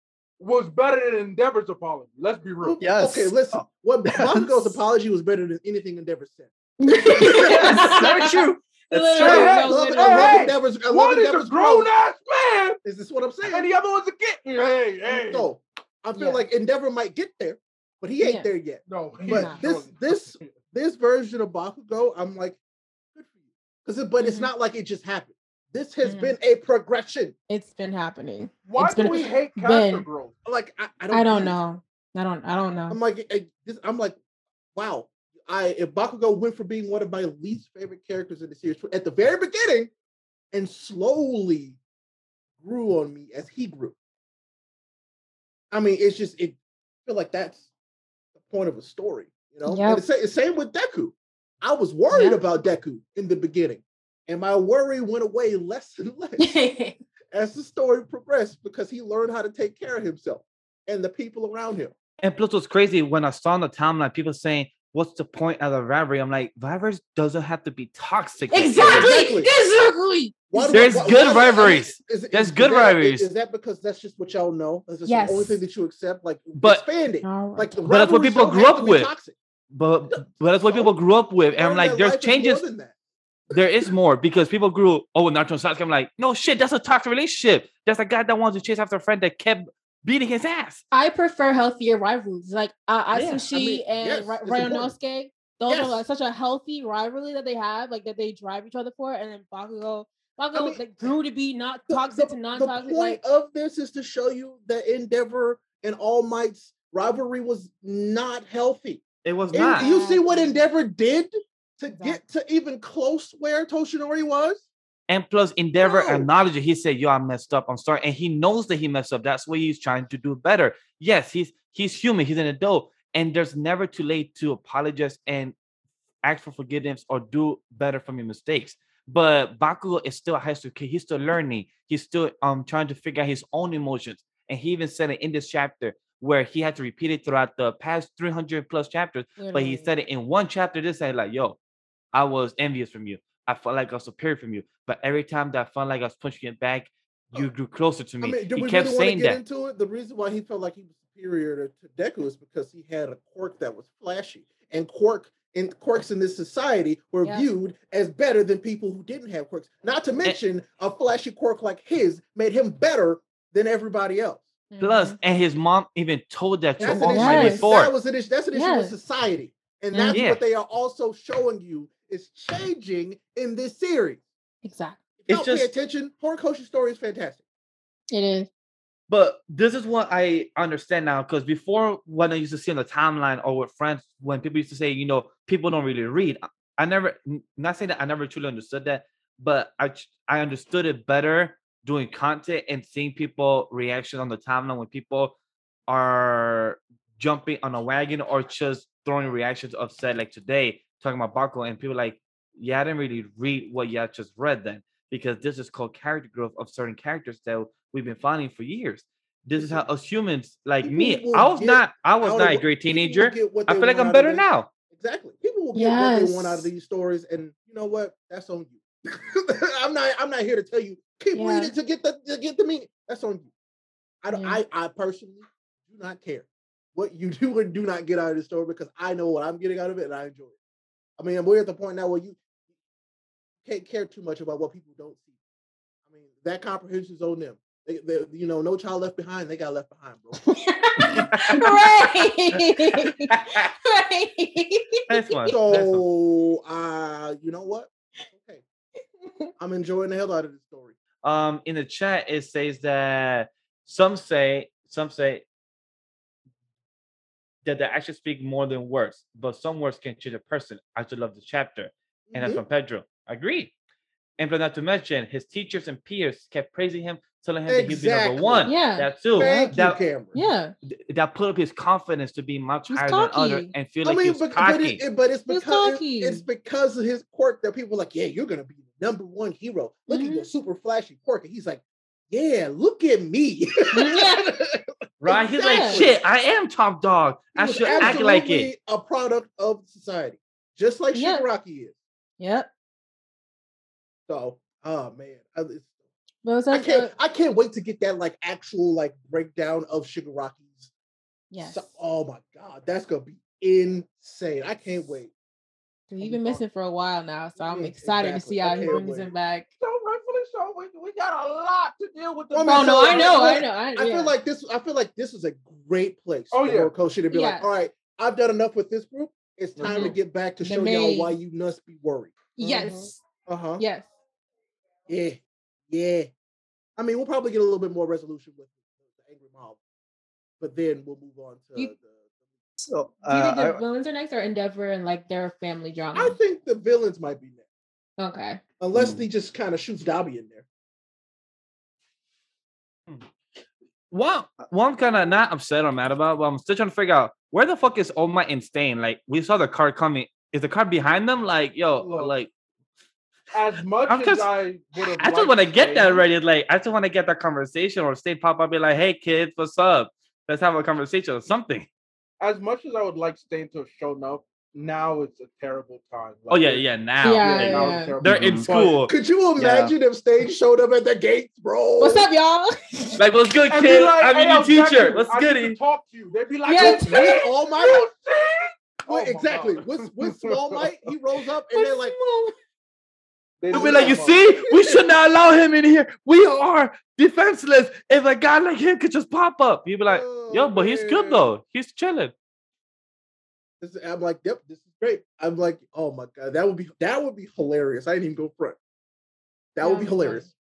was better than Endeavor's apology. Let's be real. Yes. Okay, listen. Oh, What yes. Bakugo's apology was better than anything Endeavor said. yes, very true. That's Literally, true. Hey, I love, no, I love hey, Endeavor's. I love One is a Endeavor's grown growth. ass man, Is this what I'm saying? and the other one's a kid. Hey, hey. So I feel Yeah. like Endeavor might get there, but he ain't Yeah. there yet. no, But Nah. this this this version of Bakugo, I'm like, good for you. Because but it's Mhm. not like it just happened. This has Mhm. been a progression. It's been happening. Why It's do been- we hate character been- growth? Like I, I don't I don't know. I don't. I don't know. I'm like, I, this, I'm like, wow. I if Bakugo went from being one of my least favorite characters in the series at the very beginning, and slowly grew on me as he grew. I mean, it's just it. I feel like that's the point of a story, you know. Yep. And the same, same with Deku. I was worried Yeah. about Deku in the beginning, and my worry went away less and less as the story progressed because he learned how to take care of himself and the people around him. And plus, what's crazy when I saw on the timeline, people saying, "What's the point of the rivalry?" I'm like, rivalries doesn't have to be toxic. exactly. Exactly. Exactly. Why There's why- good why do- I mean, rivalries. is it- There's is- good is that- rivalries. Is that because that's just what y'all know? Is this Yes. the only thing that you accept? Like, But- expand it. All right. Like, But that's what people grew up with. toxic. But but that's what people grew up with, and I'm like, there's life is more changes. Than that. There is more because people grew. Oh, Naruto and Sasuke. I'm like, no shit, that's a toxic relationship. That's a guy that wants to chase after a friend that kept beating his ass. I prefer healthier rivalries, like uh, Yeah, I Atsushi mean, and yes, Ra- it's. Ryunosuke. Those Yes. are like such a healthy rivalry that they have, like that they drive each other for. And then Bakugo, Bakugo mean, like, grew to be not toxic the, to non-toxic. The point Like, of this is to show you that Endeavor and All Might's rivalry was not healthy. It was And not. you see what Endeavor did to Exactly. get to even close where Toshinori was? And plus, Endeavor No. acknowledged it. He said, "Yo, I messed up. I'm sorry." And he knows that he messed up. That's why he's trying to do better. Yes, he's he's human. He's an adult, and there's never too late to apologize and ask for forgiveness or do better from your mistakes. But Bakugo is still a high school kid. He's still learning. He's still um trying to figure out his own emotions. And he even said it in this chapter where he had to repeat it throughout the past 300 plus chapters. But he said it in one chapter. This said like, "Yo, I was envious from you. I felt like I was superior from you. But every time that I felt like I was pushing it back, you grew closer to me." I mean, he we kept really want to saying get that. into it? The reason why he felt like he was superior to, to Deku is because he had a quirk that was flashy, and quirk and quirks in this society were Yeah. viewed as better than people who didn't have quirks. Not to mention, a flashy quirk like his made him better than everybody else. Mhm. and his mom even told that to That's All an Yes. before. That was an issue. That's an issue Yes. with society, and that's Yeah. what they are also showing you is changing in this series. exactly, If you It's don't pay just- attention, Horikoshi story is fantastic. it is. But this is what I understand now because before, when I used to see on the timeline or with friends, when people used to say, you know, people don't really read, I- I never, not saying that I never truly understood that, but I I understood it better doing content and seeing people reaction on the timeline when people are jumping on a wagon or just throwing reactions upset like today talking about Bakugo and people like yeah I didn't really read what you just read then because this is called character growth of certain characters that we've been finding for years this is how us humans like me I was not I was not a great teenager I feel like I'm better now Exactly. People will get what they want out of these stories, and you know what? That's on you. I'm not. I'm not here to tell you keep Yeah. reading to get the to get the meaning. That's on you. I don't. Yeah. I I personally do not care what you do and do not get out of the story because I know what I'm getting out of it and I enjoy it. I mean, we're at the point now where you can't care too much about what people don't see. I mean, that comprehension's on them. They, they, you know, no child left behind. They got left behind, bro. right. right. That's one. That's one. So, uh, you know what? Okay, I'm enjoying the hell out of this story. Um, in the chat, it says that some say some say that they actually speak more than words, but some words can change a person. I just love the chapter, and that's Mhm. from Pedro. Agree. And for not to mention, his teachers and peers kept praising him, telling him that he'd be number one. Yeah. That too. Thank that, you, Cameron. Yeah. that put up his confidence to be much He's higher than other and feel I like mean, he was but, but, cocky. it, it- but it's because it- it's because of his quirk that people are like, yeah, you're gonna be the number one hero. Look Mm-hmm. at your super flashy quirk, and he's like, yeah, look at me. Yeah. right? He's like, shit, I am top dog. He I should act like it. A product of society, just like Yeah. Shigaraki is. Yep. So, oh man, I, I can't, uh, I can't wait to get that like actual like breakdown of Shigaraki's. yes. So- oh my god, that's gonna be insane. I can't wait. He's been missing for a while now, so I'm Yeah, excited to see how he brings wait. him back. So rightfully so, we, we got a lot to deal with. The Well, I mean, Oh no, so I know, I I know, I, I yeah. feel like this. I feel like this is a great place Oh, for yeah. Horikoshi to be like, all right, I've done enough with this group. It's time to Mhm. get back to The show y'all why you must be worried. yes, Uh huh. yes. Yeah. Yeah. I mean, we'll probably get a little bit more resolution with the angry mob, but then we'll move on to You- the. So Do you think uh, the villains are next or Endeavor and like their family drama? I think the villains might be next, okay. Unless Hmm. he just kind of shoots Dabi in there. One, one I'm kind of not upset or mad about, but I'm still trying to figure out where the fuck is All Might and Stain? Like, we saw the car coming. Is the car behind them? Like, yo, Look, like, as much I'm as I would have. I just want to get that ready. Like, I just want to get that conversation or Stain pop up, be like, hey, kids, what's up? Let's have a conversation or something. As much as I would like Stain to have shown up, now it's a terrible time. Oh, yeah, yeah, now. Yeah, like, now yeah. a They're time. in But- school. Could you imagine if Stain showed up at the gates, bro? What's up, y'all? Like, what's good, kid? like, I'm "Hey, your teacher. Jackson, What's I need to goody? Talk to you. They'd be like, Yeah, "Yo, With All you Might, Stain?" Wait, Oh my exactly. God. With with Small Might, he rolls up and they're like, They'd They'll be be like, you "Oh, see, we should not allow him in here. We are defenseless. If a guy like him could just pop up, you'd be like, oh, yo, "Oh, but he's good though. He's chilling. This is- I'm like, yep, this is great. I'm like, oh my god, that would be that would be hilarious. I didn't even go front. That would be That would be hilarious.